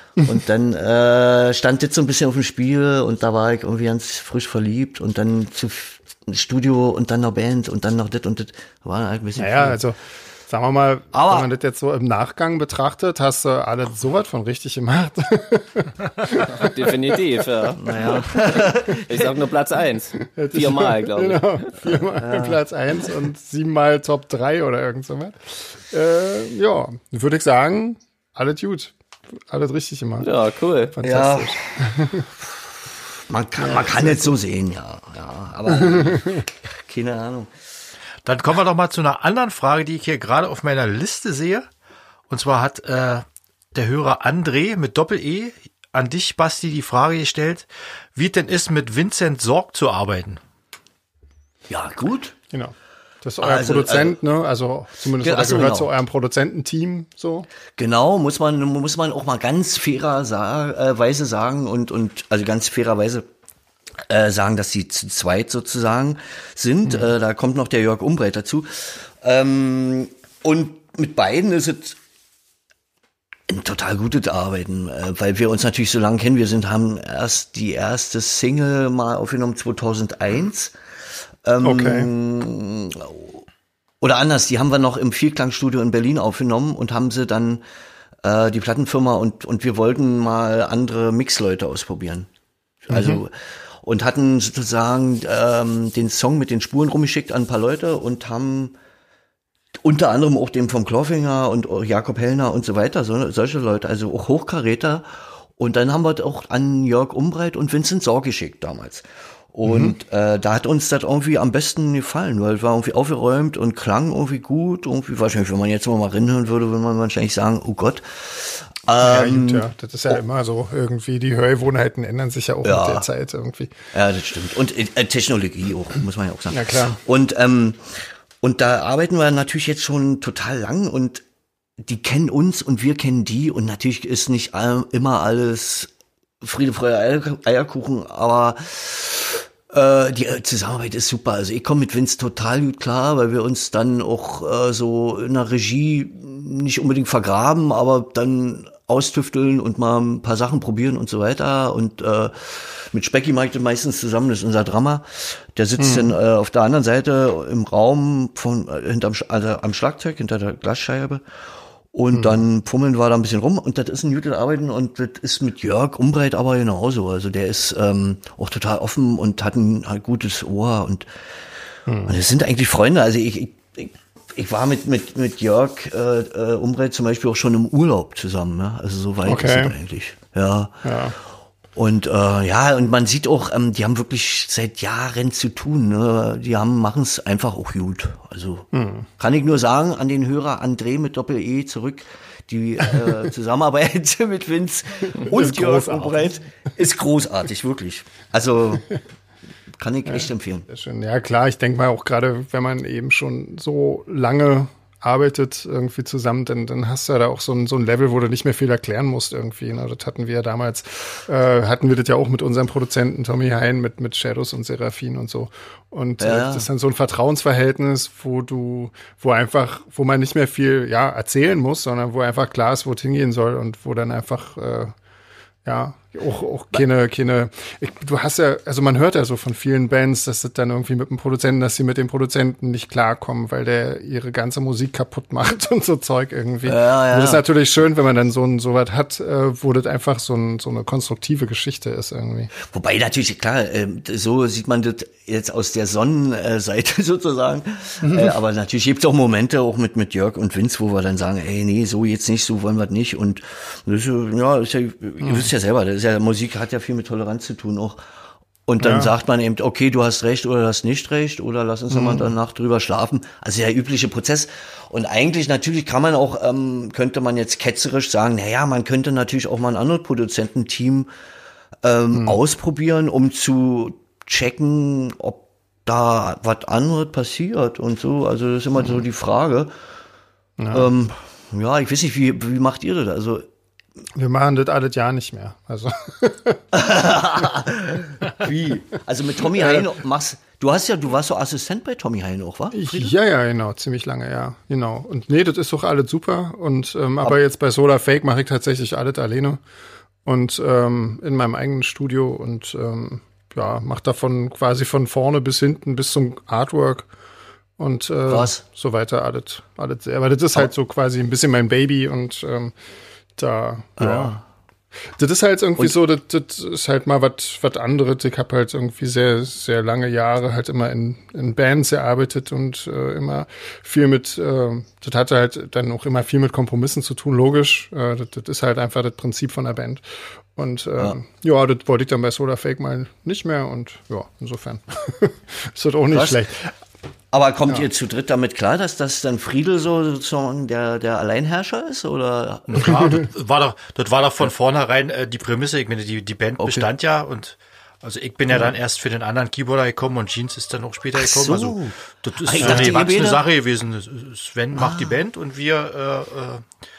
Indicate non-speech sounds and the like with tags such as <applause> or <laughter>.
<laughs> Und dann äh, stand das so ein bisschen auf dem Spiel und da war ich irgendwie ganz frisch verliebt und dann zu Studio und dann noch Band und dann noch das und das war halt ein bisschen Naja, viel. also sagen wir mal, Aber- wenn man das jetzt so im Nachgang betrachtet, hast du alles sowas von richtig gemacht. <laughs> Definitiv, ja. Naja, <laughs> Ich sag nur Platz eins. Viermal, glaube ich. genau, viermal Platz eins und siebenmal Top 3 oder irgend so was. Äh, ja, würde ich sagen, alles gut. Alles richtig gemacht. Ja, cool. ja, Fantastisch. <laughs> man kann, man kann es so sehen, ja, ja, aber keine Ahnung. Dann kommen wir doch mal zu einer anderen Frage, die ich hier gerade auf meiner Liste sehe. Und zwar hat äh, der Hörer André mit Doppel-E an dich, Basti, die Frage gestellt, wie es denn ist, mit Vincent Sorg zu arbeiten. Ja, gut. Genau. Das ist euer Also, Produzent, ne? Also zumindest Ja, oder ach so, gehört genau. zu eurem Produzententeam so. Genau, muss man, muss man auch mal ganz fairer sa äh, Weise sagen und, und also ganz fairerweise äh, sagen, dass sie zu zweit sozusagen sind. Äh, da kommt noch der Jörg Umbreit dazu. Ähm, und mit beiden ist es ein total gutes Arbeiten, äh, weil wir uns natürlich so lange kennen. Wir sind, haben erst die erste Single mal aufgenommen 2001. Ähm, Okay. Oder anders, die haben wir noch im Vierklangstudio in Berlin aufgenommen und haben sie dann äh, die Plattenfirma und und wir wollten mal andere Mixleute ausprobieren. Also und hatten sozusagen ähm, den Song mit den Spuren rumgeschickt an ein paar Leute und haben unter anderem auch dem vom Kloffinger und Jakob Hellner und so weiter, so, solche Leute, also auch Hochkaräter. Und dann haben wir das auch an Jörg Umbreit und Vincent Sorg geschickt damals. Und äh, da hat uns das irgendwie am besten gefallen, weil es war irgendwie aufgeräumt und klang irgendwie gut. Irgendwie, wahrscheinlich, wenn man jetzt mal reinhören würde, würde man wahrscheinlich sagen, oh Gott. Ja, Ähm, gut, ja. Das ist ja immer so. Irgendwie, die Hörgewohnheiten ändern sich ja auch Ja. mit der Zeit irgendwie. Ja, das stimmt. Und äh, Technologie auch, muss man ja auch sagen. Ja, klar. Und, ähm, und da arbeiten wir natürlich jetzt schon total lang und die kennen uns und wir kennen die und natürlich ist nicht all, immer alles Friede, Freude, Eier- Eierkuchen, aber äh, die äh, Zusammenarbeit ist super. Also ich komme mit Vince total gut klar, weil wir uns dann auch äh, so in der Regie nicht unbedingt vergraben, aber dann austüfteln und mal ein paar Sachen probieren und so weiter. Und äh, mit Specky mache ich das meistens zusammen, das ist unser Drummer. Der sitzt dann äh, auf der anderen Seite im Raum von äh, hinterm also am Schlagzeug, hinter der Glasscheibe. Und dann fummeln wir da ein bisschen rum und das ist ein gutes Arbeiten und das ist mit Jörg Umbreit aber genauso. Also der ist ähm, auch total offen und hat ein, hat gutes Ohr und, und es sind eigentlich Freunde. Also ich, ich, ich, ich war mit, mit, mit Jörg äh, äh, Umbreit zum Beispiel auch schon im Urlaub zusammen. Ne? Also so weit Okay. ist es eigentlich. Ja. Ja. Und äh, ja, und man sieht auch, ähm, die haben wirklich seit Jahren zu tun. Ne? Die haben machen es einfach auch gut. Also kann ich nur sagen an den Hörer André mit Doppel E zurück. Die äh, <laughs> Zusammenarbeit <laughs> mit Vince und Ist Jörg großartig. Umbreit ist großartig, wirklich. Also kann ich echt empfehlen. Ja, klar, ich denke mal auch gerade, wenn man eben schon so lange arbeitet irgendwie zusammen, dann, dann hast du ja da auch so ein, so ein Level, wo du nicht mehr viel erklären musst irgendwie. Ne? Das hatten wir ja damals, äh, hatten wir das ja auch mit unserem Produzenten Tommy Hein, mit, mit Shadows und Seraphin und so. Und äh, Ja. das ist dann so ein Vertrauensverhältnis, wo du, wo einfach, wo man nicht mehr viel, ja, erzählen muss, sondern wo einfach klar ist, wo es hingehen soll und wo dann einfach, äh, ja, auch, auch keine, keine, ich, du hast ja, also man hört ja so von vielen Bands, dass das dann irgendwie mit dem Produzenten, dass sie mit dem Produzenten nicht klarkommen, weil der ihre ganze Musik kaputt <laughs> macht und so Zeug irgendwie. Ja, ja. Das ist natürlich schön, wenn man dann so ein so was hat, äh, wo das einfach so, ein, so eine konstruktive Geschichte ist irgendwie. Wobei natürlich, klar, äh, so sieht man das jetzt aus der Sonnenseite <laughs> sozusagen. Mhm. Äh, aber natürlich gibt es auch Momente, auch mit, mit Jörg und Vince, wo wir dann sagen, ey, nee, so jetzt nicht, so wollen wir das nicht. Und das ist, ja, ist ja, ihr mhm. wisst ja selber, das ist ja, Musik hat ja viel mit Toleranz zu tun auch. Und dann ja. sagt man eben, okay, du hast recht oder du hast nicht recht oder lass uns mhm. mal danach drüber schlafen. Also der übliche Prozess. Und eigentlich natürlich kann man auch, ähm, könnte man jetzt ketzerisch sagen, naja, man könnte natürlich auch mal ein anderes Produzententeam ähm, mhm. ausprobieren, um zu checken, ob da was anderes passiert und so. Also das ist immer mhm. so die Frage. Ja. Ähm, ja, ich weiß nicht, wie, wie macht ihr das? Also wir machen das alles ja nicht mehr. Also. <laughs> Wie? Also mit Tommy Hein machst du hast ja, du warst so Assistent bei Tommy Hein auch, wa? Ja, ja, genau, ziemlich lange, ja, genau. Und nee, das ist doch alles super. Und ähm, aber, aber jetzt bei Solar Fake mache ich tatsächlich alles alleine und ähm, in meinem eigenen Studio und ähm, ja, mache davon quasi von vorne bis hinten bis zum Artwork und äh, Was? so weiter alles, alles selber. Das ist halt so quasi ein bisschen mein Baby und ähm, da, ja. ja. Das ist halt irgendwie und so, das, das ist halt mal was anderes. Ich habe halt irgendwie sehr, sehr lange Jahre halt immer in, in Bands gearbeitet und äh, immer viel mit, äh, das hatte halt dann auch immer viel mit Kompromissen zu tun, logisch. Äh, das, das ist halt einfach das Prinzip von der Band. Und äh, ja. ja, das wollte ich dann bei Solar Fake mal nicht mehr und ja, insofern <laughs> ist das auch nicht Was? schlecht. Aber kommt ja. ihr zu dritt damit klar, dass das dann Friedel so sozusagen der, der Alleinherrscher ist? Oder? Ja, das war doch, das war doch von vornherein äh, die Prämisse. Ich meine, die, die Band okay. bestand ja und also ich bin ja dann erst für den anderen Keyboarder gekommen und Jeans ist dann auch später gekommen. So. Also das ist Ach, eine gewachsene Sache gewesen. Sven ah. macht die Band und wir äh, äh,